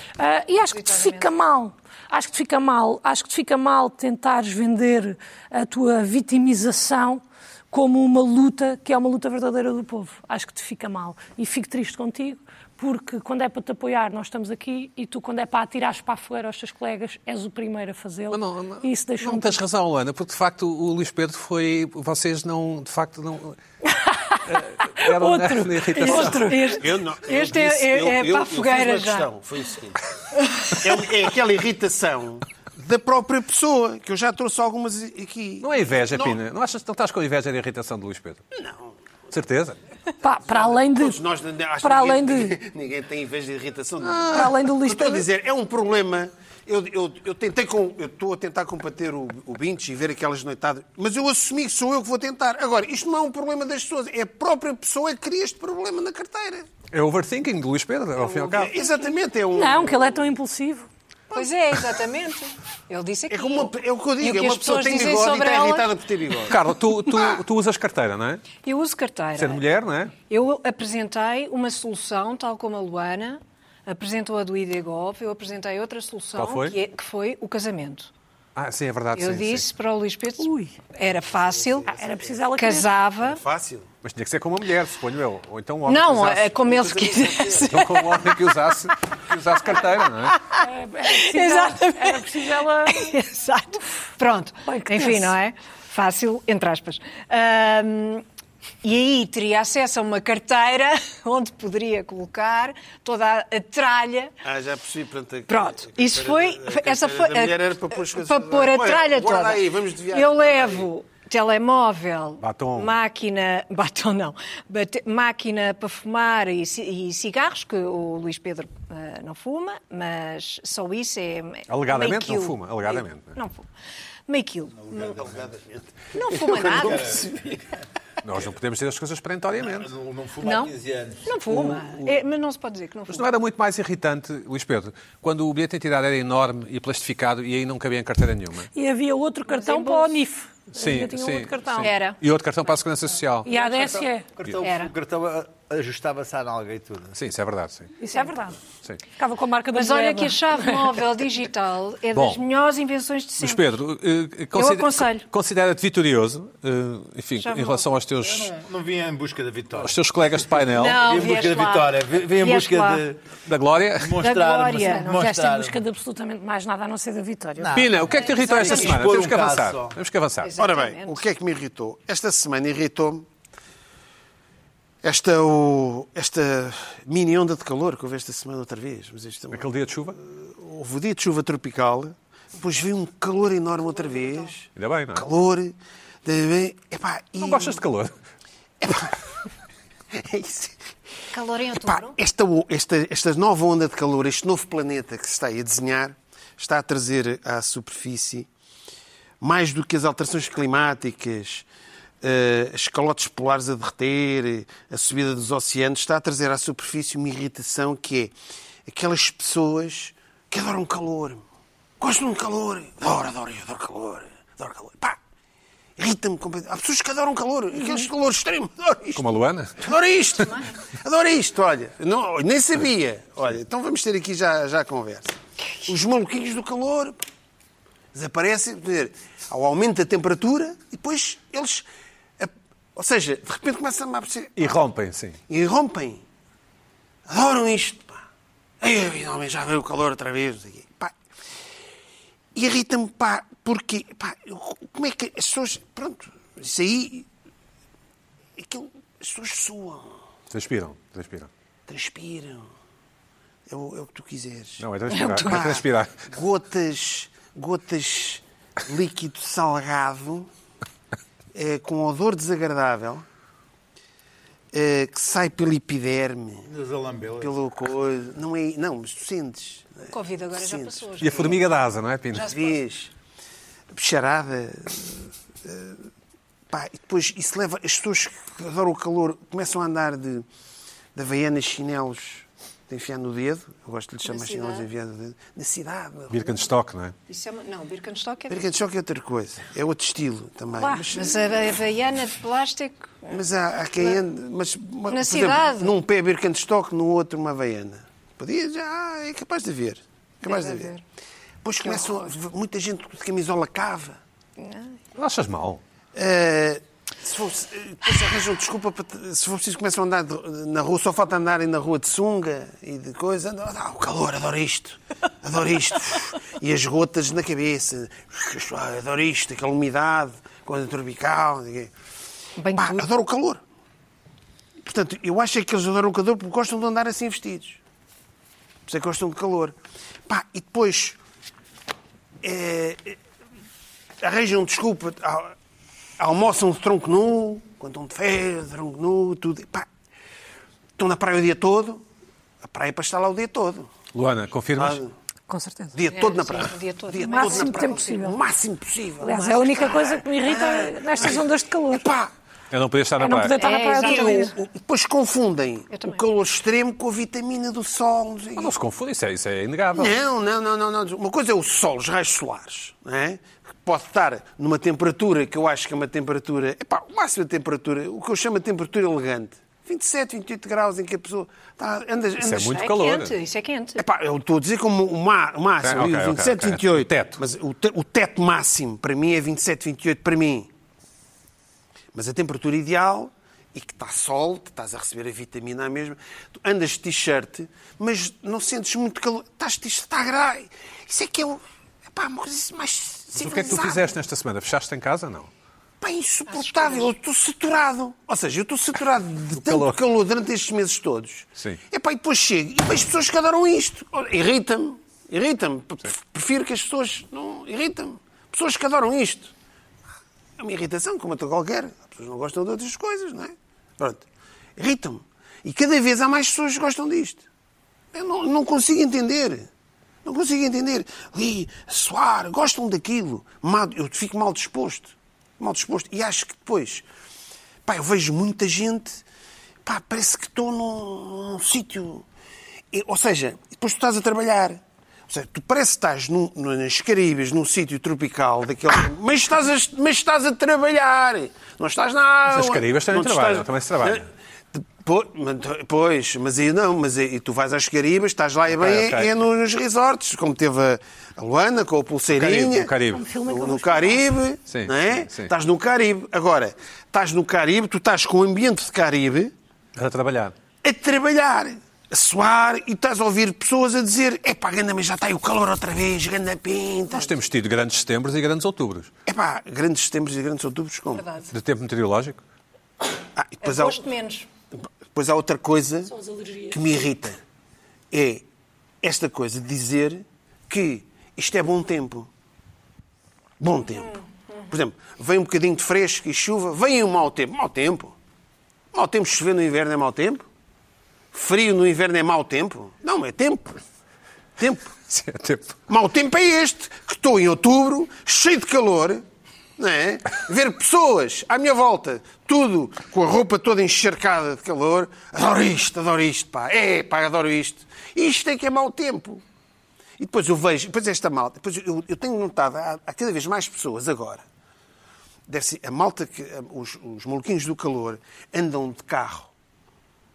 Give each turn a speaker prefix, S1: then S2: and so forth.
S1: Ah, e acho que te fica mal. Acho que te fica mal. Acho que te fica mal tentares vender a tua vitimização como uma luta que é uma luta verdadeira do povo. Acho que te fica mal. E fico triste contigo, porque quando é para te apoiar, nós estamos aqui, e tu, quando é para atirar para a fogueira aos teus colegas, és o primeiro a fazê-lo.
S2: Mas não, não,
S1: E isso deixa um
S2: não tens razão, Luana, porque de facto o Luís Pedro foi. Vocês não, de facto, não. eh, eram
S1: Outro.
S2: na irritação.
S3: Este,
S4: Eu não- eu
S3: este é-
S4: disse-
S3: é,
S4: eu-
S3: é
S4: eu-
S3: para
S4: eu
S3: a
S4: fiz
S3: fogueira
S4: uma
S3: já.
S4: questão, Foi o seguinte. É, é aquela irritação da própria pessoa, que eu já trouxe algumas aqui.
S2: Não é inveja,
S4: Não.
S2: Pina. Não achas que não estás com inveja da irritação do Luís Pedro?
S4: Não.
S2: Certeza?
S1: Pá, para além de.
S4: Todos nós, acho que
S1: para além
S4: ninguém,
S1: de.
S4: Ninguém tem inveja de irritação. não.
S3: Ah,
S1: Para além do
S4: Eu
S1: Luís
S4: estou a
S1: Pedro.
S4: dizer, é um problema. Eu, eu, eu tentei com, eu estou a tentar combater o, o Bintes e ver aquelas noitadas, mas eu assumi que sou eu que vou tentar. Agora, isto não é um problema das pessoas, é a própria pessoa que cria este problema na carteira.
S2: É overthinking do Luís Pedro, ao fim e ao cabo.
S4: É, exatamente, é um.
S1: Não, que ele é tão impulsivo.
S3: Pois é, exatamente. Ele disse aqui.
S4: É, como uma, é o que eu
S3: E
S4: digo,
S3: que
S4: é uma
S3: as
S4: pessoa que
S3: pessoas
S4: tem
S3: dizem
S4: bigode e
S3: sobre
S4: está
S3: ela-
S4: irritada por ter bigode.
S2: Carla, tu, tu, tu usas carteira, não é?
S3: Eu uso carteira.
S2: Sendo mulher, não é?
S3: Eu apresentei uma solução, tal como a Luana apresentou a do IDGOV, eu apresentei outra solução,
S2: Qual foi?
S3: Que, é- que foi o casamento.
S2: Ah, sim, é verdade.
S3: Eu
S2: sim,
S3: disse
S2: sim.
S3: para o Luís Pedro,
S1: Ui.
S3: era fácil,
S1: Ah, era preciso ela querer.
S3: casava,
S4: Fácil.
S2: Mas tinha que ser com uma mulher, suponho eu. Ou então um homem que
S3: não,
S2: usasse.
S3: é como ele se quisesse.
S2: Então com um homem que usasse, que usasse carteira, não é?
S1: Era preciso ela-
S3: Exatamente.
S1: Então, Era preciso ela.
S3: Exato. Pronto.
S1: Bem, que
S3: Enfim,
S1: tenso.
S3: não é? Fácil, entre aspas. Ahm, e aí teria acesso a uma carteira onde poderia colocar toda a- a tralha
S4: Ah, já percebi. Pronto, a-
S3: Pronto,
S4: a
S3: isso foi.
S4: carteira- a
S3: essa
S4: carteira
S3: foi
S4: da mulher era para pôr as coisas
S3: para pôr a
S4: Olha,
S3: tralha
S4: guarda
S3: toda. é
S4: aí, vamos desviar. um
S3: Eu
S4: Guarda aí.
S3: levo telemóvel,
S2: Batom.
S3: máquina, batom não, bate- máquina para fumar e, ci- e cigarros, que o Luís Pedro eh, não fuma, mas só isso é.
S2: Alegadamente
S3: meio
S2: não
S3: quilo.
S2: fuma, alegadamente, né?
S3: Meio- Não fuma. Meio quilo.
S4: Alegadamente.
S3: Não fuma nada.
S2: Nós não podemos ter as coisas perentoriamente.
S5: Não, não fuma
S3: Não,
S5: há 15 anos.
S3: não fuma. É, mas não se pode dizer que não
S2: Mas
S3: fuma.
S2: não era muito mais irritante, Luís Pedro, quando o bilhete de entidade era enorme e plastificado e aí não cabia em carteira nenhuma?
S1: E havia outro cartão
S3: em
S1: para o
S3: bolso.
S1: NIF. Havia tinha um outro cartão.
S2: sim.
S3: Era.
S2: E outro cartão para a Segurança Social.
S1: E a ADSE. é.
S5: O cartão,
S3: Era.
S5: o cartão a- ajustava-se à nalga e tudo.
S2: Sim, isso é verdade, sim.
S1: Isso é verdade.
S2: sim.
S1: Ficava com a marca da
S3: Mas olha
S4: é
S1: moeda.
S3: que a chave móvel digital é
S2: Bom.
S3: das melhores invenções de
S2: Luís
S3: sempre.
S2: Pedro, eh, consider-
S3: aconselho.
S2: considera-te vitorioso, eh, enfim,
S3: Já
S2: em
S3: vou.
S2: relação aos teus,
S5: Não, não vinha em busca da vitória.
S2: aos teus colegas de painel,
S3: Não,
S5: Vinha em busca
S3: vieste
S5: da
S3: lá.
S5: vitória. vi- Vinha em
S3: Vieste
S5: busca
S3: lá.
S5: de
S2: da Glória.
S5: mostrar.
S3: glória.
S1: Não vieste em busca é de absolutamente mais nada a não ser da vitória.
S2: Pina, o que é que te irritou esta
S5: Exatamente.
S2: semana?
S5: Expor
S2: Temos
S5: um
S2: que
S5: caso
S2: avançar.
S5: só.
S2: Temos que avançar.
S4: Ora
S3: Exatamente.
S4: bem, o que é que me irritou? Esta semana irritou-me esta, o, esta mini onda de calor que houve esta semana outra vez. Mas isto, é um-
S2: Aquele dia de chuva?
S4: houve o dia de chuva tropical, depois veio um calor enorme outra vez.
S2: Ainda bem, não é?
S4: Calor. de- Epá, e...
S2: Não gostas de calor?
S4: É isso.
S3: Calor em
S4: Pá,
S3: outubro.
S4: esta, o- esta- esta nova onda de calor, este novo planeta que se está aí a desenhar, está a trazer à superfície, mais do que as alterações climáticas, eh, as calotes polares a derreter, eh, a subida dos oceanos, está a trazer à superfície uma irritação que é aquelas pessoas que adoram calor. Gostam de calor. Adoro, adoro, eu adoro calor. Adoro calor. Pá, irrita-me completamente. Há pessoas que adoram calor. Aqueles calor extremo. Adoro isto.
S2: Como a Luana?
S4: Adoro isto! Adoro isto, olha. Não, nem sabia. Olha, então vamos ter aqui já, já a conversa. Os maluquinhos do calor desaparecem quer dizer, ao aumento da temperatura e depois eles. a- Ou seja, de repente começam a aparecer.
S2: E rompem, sim.
S4: E rompem. Adoram isto. Pá. Ei, finalmente já veio o calor outra vez. não sei o quê. Pá. E Irrita-me, pá, porque. Pá, eu- como é que as pessoas. Pronto, isso aí. Aquilo, as pessoas suam
S2: Transpiram, transpiram.
S4: transpiram. É o, é o que tu quiseres.
S2: Não, é transpirar.
S4: Pá,
S2: É transpirar.
S4: Gotas, gotas, líquido salgado eh, com odor desagradável eh, que sai pelo epiderme, pelo coisa. Não, é, não é? mas tu sentes.
S3: O Covid agora já
S4: Sim.
S3: passou.
S2: E
S3: Já.
S2: a formiga da asa, não é, Pina?
S4: Vês. Bicharada. eh, pá, e depois isso leva. As pessoas que adoram o calor começam a andar de, de havaianas, chinelos, de enfiar no dedo. Eu gosto de lhe chamar chinelos de
S3: cidade.
S4: enfiar no dedo. Na cidade. na rua.
S2: Birkenstock, não é?
S3: Isso é uma... Não, Birkenstock é...
S4: Birkenstock é outra coisa. É outro estilo também.
S3: Lá,
S4: mas,
S3: mas a Havaiana de plástico...
S4: Mas há, há quem ande. Mas, na
S3: cidade.
S4: num pé Birkenstock, no outro uma Havaiana. Podia, já é capaz de haver. é Capaz de
S3: Deve
S4: haver.
S3: haver.
S4: Depois começam. Muita gente de camisola cava.
S2: Achas mal?
S4: Eh, se for, se- depois arranjam desculpa para te- se for preciso começam a andar de- na rua, só falta andarem na rua de sunga e de coisa. Andam, ah, o calor, adoro isto, adoro isto. E as gotas na cabeça, Ah, adoro isto, aquela umidade, coisa tropical. não sei o quê.
S3: Bem
S4: Pá,
S3: curto.
S4: adoro o calor. Portanto, eu acho é que eles adoram o calor porque gostam de andar assim vestidos. Por isso é que gostam de calor. Pá, e depois eh, eh, arranjam desculpa, al- almoçam de tronco nu, quando estão de férias, de tronco nu, tudo. Pá, estão na praia o dia todo. A praia é para estar lá o dia todo.
S2: Luana, confirmas?
S4: Ah.
S1: Com certeza.
S4: O dia todo na
S3: sim,
S4: praia.
S3: assim, o dia todo.
S1: O máximo
S4: na praia.
S1: tempo possível.
S4: O máximo possível.
S1: Aliás, é a única coisa que me irrita nestas ondas de calor.
S4: Pá,
S2: Eu não podia estar na
S1: É não
S2: praia.
S1: poder estar na
S3: É,
S1: praia
S3: exato.
S1: todo dia.
S4: O- Depois confundem
S3: Eu
S4: o
S3: também.
S4: calor extremo com a vitamina do sol. Não, sei o
S2: Não,
S4: quê.
S2: não se confunde, isso é, isso é inegável.
S4: não, não, não, não, não. Uma coisa é o sol, os raios solares, não é? Que Pode estar numa temperatura que eu acho que é uma temperatura. Epá, o máximo de temperatura, o que eu chamo de temperatura elegante. 27, 28 graus em que a pessoa está, anda,
S2: Isso é
S4: anda-
S2: muito
S3: é
S2: calor.
S3: quente, isso é quente.
S4: Epá, eu estou a dizer como o, ma- o máximo,
S2: Ok, ok,
S4: 27,
S2: ok.
S4: 28.
S2: O teto.
S4: Mas o, te- o teto máximo para mim é 27, 28 para mim. Mas a temperatura ideal e que está sol, que estás a receber a vitamina A mesmo, tu andas de t-shirt, mas não sentes muito calor. Estás de t-shirt, está grave. Isso é que é o- epá, uma coisa mais
S2: Mas o que é que tu
S4: civilizada.
S2: fizeste nesta semana? Fechaste em casa ou não?
S4: Pá, é insuportável. Eu estou saturado. Ou seja, eu estou saturado de tanto
S2: calor.
S4: calor. durante estes meses todos.
S2: Sim.
S4: E, pá, e depois chego e vejo pessoas que adoram isto. Oh, Irrita-me. Irrita-me. P- Prefiro que as pessoas não... Irrita-me. Pessoas que adoram isto. É uma irritação, como outra qualquer. As pessoas não gostam de outras coisas, não é? Pronto. Irrita-me. E cada vez há mais pessoas que gostam disto. Eu não, não consigo entender. Não consigo entender. Ali, a suar, gostam daquilo. Mal- eu fico mal disposto. Mal disposto. E acho que depois. Pá, eu vejo muita gente. Pá, parece que estou num, num sítio. E, Ou seja, depois tu estás a trabalhar. Ou seja, tu parece que estás num- no- nas Caribas, num sítio tropical, daquele, mas, estás a, mas estás a trabalhar. Não estás na água.
S2: as Caribas também
S4: te Eh,
S2: trabalham, também se trabalha.
S4: Depois- mas tu- Pois, mas aí não, mas aí tu vais às Caribas, estás lá e bem, é-
S2: ok.
S4: é no- nos resorts, como teve a- a Luana com a
S2: Caribe,
S4: pulseirinha.
S2: no Caribe.
S1: É um Filme que eu
S4: No,
S1: vou
S4: no Caribe,
S2: Sim,
S4: não é?
S2: sim, sim.
S4: Estás no Caribe. Agora, estás no Caribe, tu estás com o ambiente de Caribe
S2: A trabalhar.
S4: a trabalhar, a suar e estás a ouvir pessoas a dizer: é pá, ganda, mas já está aí o calor outra vez, ganda pinta.
S2: Nós temos tido grandes setembros e grandes outubros.
S4: É pá, grandes setembros e grandes outubros, como?
S3: Verdade.
S2: De tempo meteorológico.
S4: Ah, e depois há o-
S3: Gosto menos.
S4: Depois há outra coisa que me irrita. É esta coisa de dizer que isto é bom tempo. Bom tempo. Por exemplo, vem um bocadinho de fresco e chuva, vem um mau tempo. Mau tempo. Mau tempo chover no inverno é mau tempo? Frio no inverno é mau tempo? Não, é tempo. Tempo.
S2: Sim, é tempo.
S4: Mau tempo é este, que estou em outubro, cheio de calor, não é? Ver pessoas à minha volta, tudo com a roupa toda encharcada de calor. Adoro isto, adoro isto, pá. É, pá, adoro isto. Isto é que é mau tempo. E depois eu vejo, depois esta malta, depois eu, eu tenho notado, há, há cada vez mais pessoas agora. Deve ser a malta que, os, os maluquinhos do calor, andam de carro